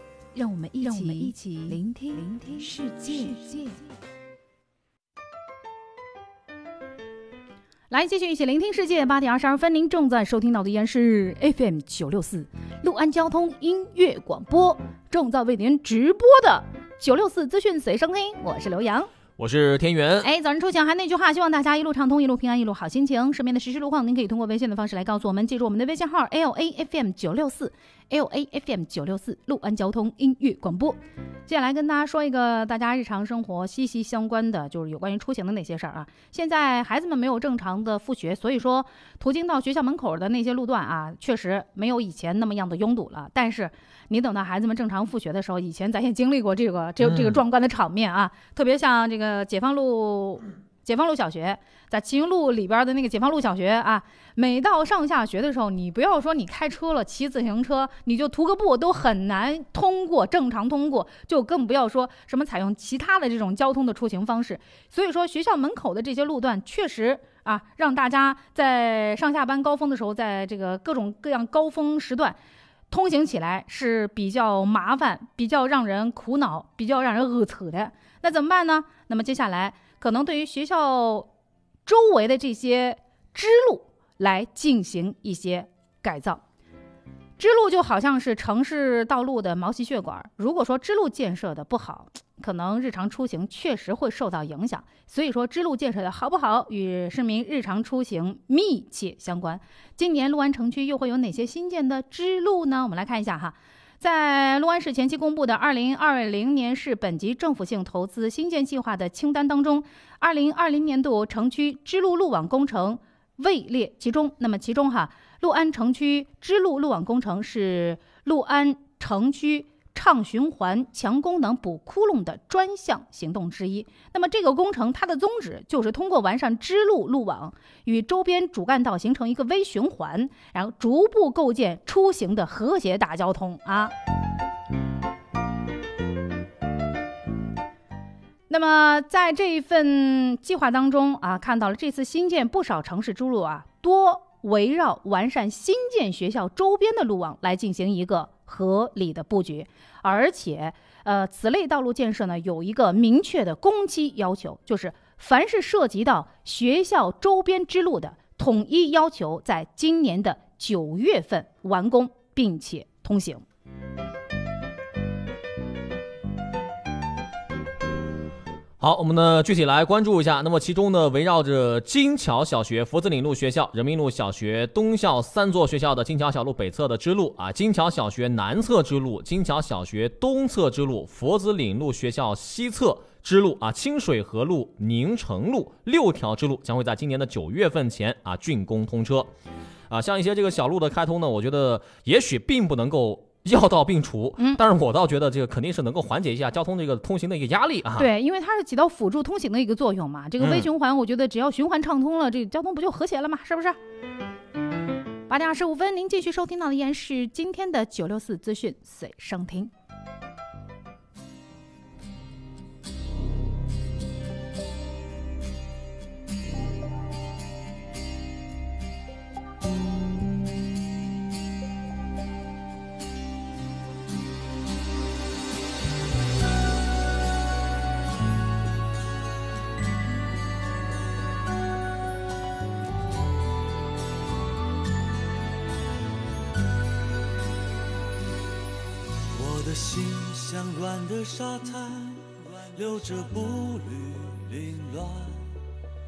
让我们一起一起聆听聆听世界。来，继续一起聆听世界。八点二十二分，您正在收听到的依然是 FM 九六四六安交通音乐广播，正在为您直播的九六四资讯随声听。我是刘洋，我是天元。哎，早晨出行还那句话，希望大家一路畅通，一路平安，一路好心情。身边的实时路况，您可以通过微信的方式来告诉我们，记住我们的微信号 L A F M 九六四 L A F M 九六四陆安交通音乐广播。接下来跟大家说一个大家日常生活息息相关的，就是有关于出行的那些事儿啊。现在孩子们没有正常的复学，所以说途经到学校门口的那些路段啊，确实没有以前那么样的拥堵了。但是你等到孩子们正常复学的时候，以前咱也经历过这个这这个壮观的场面啊，特别像这个解放路。解放路小学，在秦云路里边的那个解放路小学啊，每到上下学的时候，你不要说你开车了、骑自行车，你就徒个步都很难通过，正常通过，就更不要说什么采用其他的这种交通的出行方式。所以说，学校门口的这些路段确实啊，让大家在上下班高峰的时候，在这个各种各样高峰时段。通行起来是比较麻烦、比较让人苦恼、比较让人恶扯的。那怎么办呢？那么接下来可能对于学校周围的这些支路来进行一些改造。支路就好像是城市道路的毛细血管，如果说支路建设的不好，可能日常出行确实会受到影响。所以说，支路建设的好不好，与市民日常出行密切相关。今年六安城区又会有哪些新建的支路呢？我们来看一下哈，在六安市前期公布的二零二零年市本级政府性投资新建计划的清单当中，二零二零年度城区支路路网工程位列其中。那么其中哈。六安城区支路路网工程是六安城区畅循环强功能补窟窿的专项行动之一。那么这个工程它的宗旨就是通过完善支路路网与周边主干道形成一个微循环，然后逐步构建出行的和谐大交通啊。那么在这一份计划当中啊，看到了这次新建不少城市支路啊多。围绕完善新建学校周边的路网来进行一个合理的布局，而且，呃，此类道路建设呢有一个明确的工期要求，就是凡是涉及到学校周边之路的，统一要求在今年的九月份完工并且通行。好，我们呢具体来关注一下。那么其中呢，围绕着金桥小学、佛子岭路学校、人民路小学、东校三座学校的金桥小路北侧的支路啊，金桥小学南侧支路、金桥小学东侧支路、佛子岭路学校西侧支路啊，清水河路、宁城路六条支路将会在今年的九月份前啊竣工通车。啊，像一些这个小路的开通呢，我觉得也许并不能够。药到病除，嗯，但是我倒觉得这个肯定是能够缓解一下交通这个通行的一个压力啊。对，因为它是起到辅助通行的一个作用嘛。这个微循环，我觉得只要循环畅通了，这个交通不就和谐了嘛？是不是？八点二十五分，您继续收听到的依然是今天的九六四资讯随声听。沙滩留着步履凌乱，